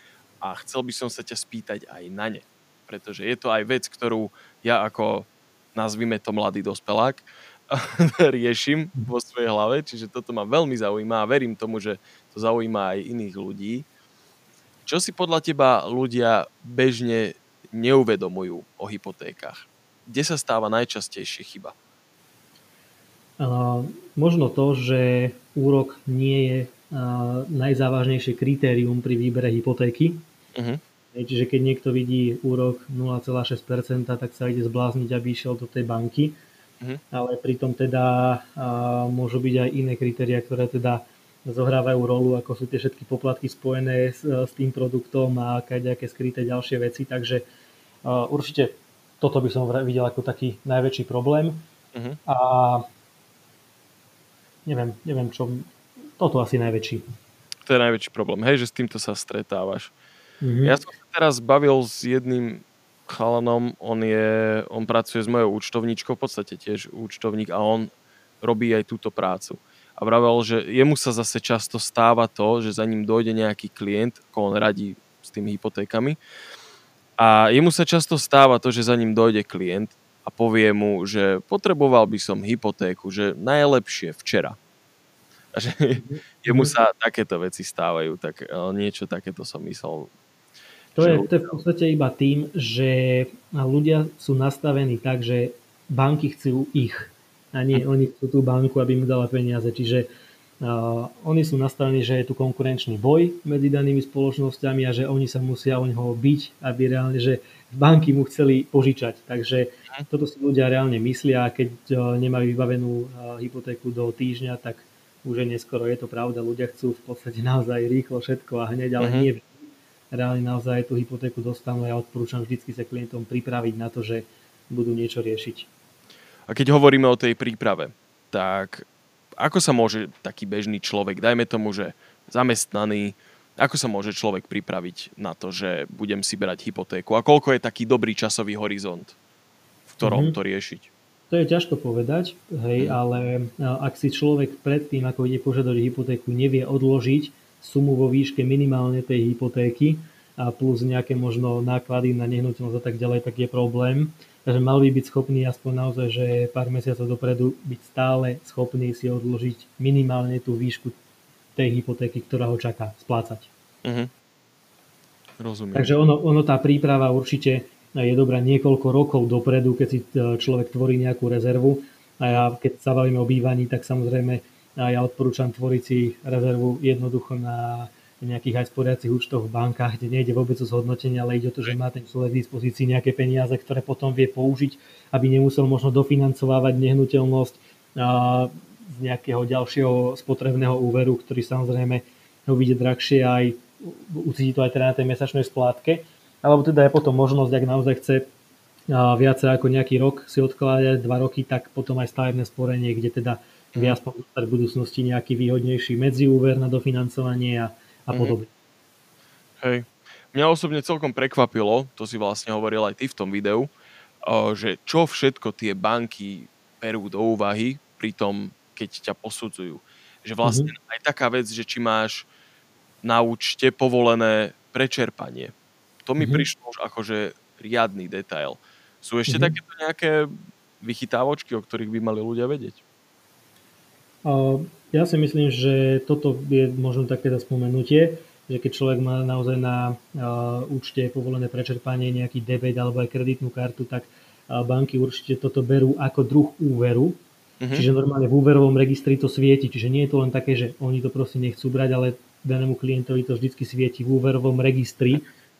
a chcel by som sa ťa spýtať aj na ne. Pretože je to aj vec, ktorú ja ako nazvime to mladý dospelák, riešim vo svojej hlave, čiže toto ma veľmi zaujíma a verím tomu, že to zaujíma aj iných ľudí. Čo si podľa teba ľudia bežne neuvedomujú o hypotékach? Kde sa stáva najčastejšie chyba? Uh, možno to, že úrok nie je uh, najzávažnejšie kritérium pri výbere hypotéky. Uh-huh. Čiže keď niekto vidí úrok 0,6%, tak sa ide zblázniť, aby išiel do tej banky. Uh-huh. Ale pritom teda a, môžu byť aj iné kritéria, ktoré teda zohrávajú rolu, ako sú tie všetky poplatky spojené s, s tým produktom a nejaké skryté ďalšie veci. Takže a, určite toto by som videl ako taký najväčší problém. Uh-huh. A neviem, neviem čo, toto asi najväčší. To je najväčší problém, hej, že s týmto sa stretávaš. Mm-hmm. Ja som sa teraz bavil s jedným chalanom, on, je, on pracuje s mojou účtovníčkou, v podstate tiež účtovník a on robí aj túto prácu. A vravel, že jemu sa zase často stáva to, že za ním dojde nejaký klient, ako on radí s tými hypotékami, a jemu sa často stáva to, že za ním dojde klient a povie mu, že potreboval by som hypotéku, že najlepšie včera. A že jemu sa takéto veci stávajú, tak e, niečo takéto som myslel. To je, to je v podstate iba tým, že ľudia sú nastavení tak, že banky chcú ich a nie oni chcú tú banku, aby mu dala peniaze. Čiže Uh, oni sú nastavení, že je tu konkurenčný boj medzi danými spoločnosťami a že oni sa musia o neho byť, aby reálne, že banky mu chceli požičať. Takže toto si ľudia reálne myslia a keď uh, nemajú vybavenú uh, hypotéku do týždňa, tak už je neskoro. Je to pravda, ľudia chcú v podstate naozaj rýchlo všetko a hneď, ale uh-huh. nie reálne naozaj tú hypotéku dostanú. Ja odporúčam vždy sa klientom pripraviť na to, že budú niečo riešiť. A keď hovoríme o tej príprave, tak ako sa môže taký bežný človek, dajme tomu, že zamestnaný, ako sa môže človek pripraviť na to, že budem si brať hypotéku a koľko je taký dobrý časový horizont, v ktorom mm-hmm. to riešiť? To je ťažko povedať, hej, mm. ale ak si človek predtým, ako ide požiadať hypotéku, nevie odložiť sumu vo výške minimálne tej hypotéky a plus nejaké možno náklady na nehnuteľnosť a tak ďalej, tak je problém. Takže mal by byť schopný aspoň naozaj, že pár mesiacov dopredu byť stále schopný si odložiť minimálne tú výšku tej hypotéky, ktorá ho čaká splácať. Uh-huh. Rozumiem. Takže ono, ono, tá príprava určite je dobrá niekoľko rokov dopredu, keď si e, človek tvorí nejakú rezervu. A ja, keď sa bavíme o bývaní, tak samozrejme ja odporúčam tvoriť si rezervu jednoducho na nejakých aj sporiacich účtoch v bankách, kde nejde vôbec o zhodnotenie, ale ide o to, že má ten človek v dispozícii nejaké peniaze, ktoré potom vie použiť, aby nemusel možno dofinancovávať nehnuteľnosť z nejakého ďalšieho spotrebného úveru, ktorý samozrejme ho vidie drahšie aj ucíti to aj teda na tej mesačnej splátke. Alebo teda je potom možnosť, ak naozaj chce viacej ako nejaký rok si odkladať, dva roky, tak potom aj stavebné sporenie, kde teda viac v budúcnosti nejaký výhodnejší medziúver na dofinancovanie a a mhm. podobne. Hej. Mňa osobne celkom prekvapilo, to si vlastne hovoril aj ty v tom videu, že čo všetko tie banky perú do úvahy pri tom, keď ťa posudzujú. Že vlastne mm-hmm. aj taká vec, že či máš na účte povolené prečerpanie. To mi mm-hmm. prišlo už akože riadny detail. Sú ešte mm-hmm. takéto nejaké vychytávočky, o ktorých by mali ľudia vedieť? Ja si myslím, že toto je možno také spomenutie, že keď človek má naozaj na účte povolené prečerpanie nejaký debet alebo aj kreditnú kartu, tak banky určite toto berú ako druh úveru. Uh-huh. Čiže normálne v úverovom registri to svieti. Čiže nie je to len také, že oni to proste nechcú brať, ale danému klientovi to vždy svieti v úverovom registri.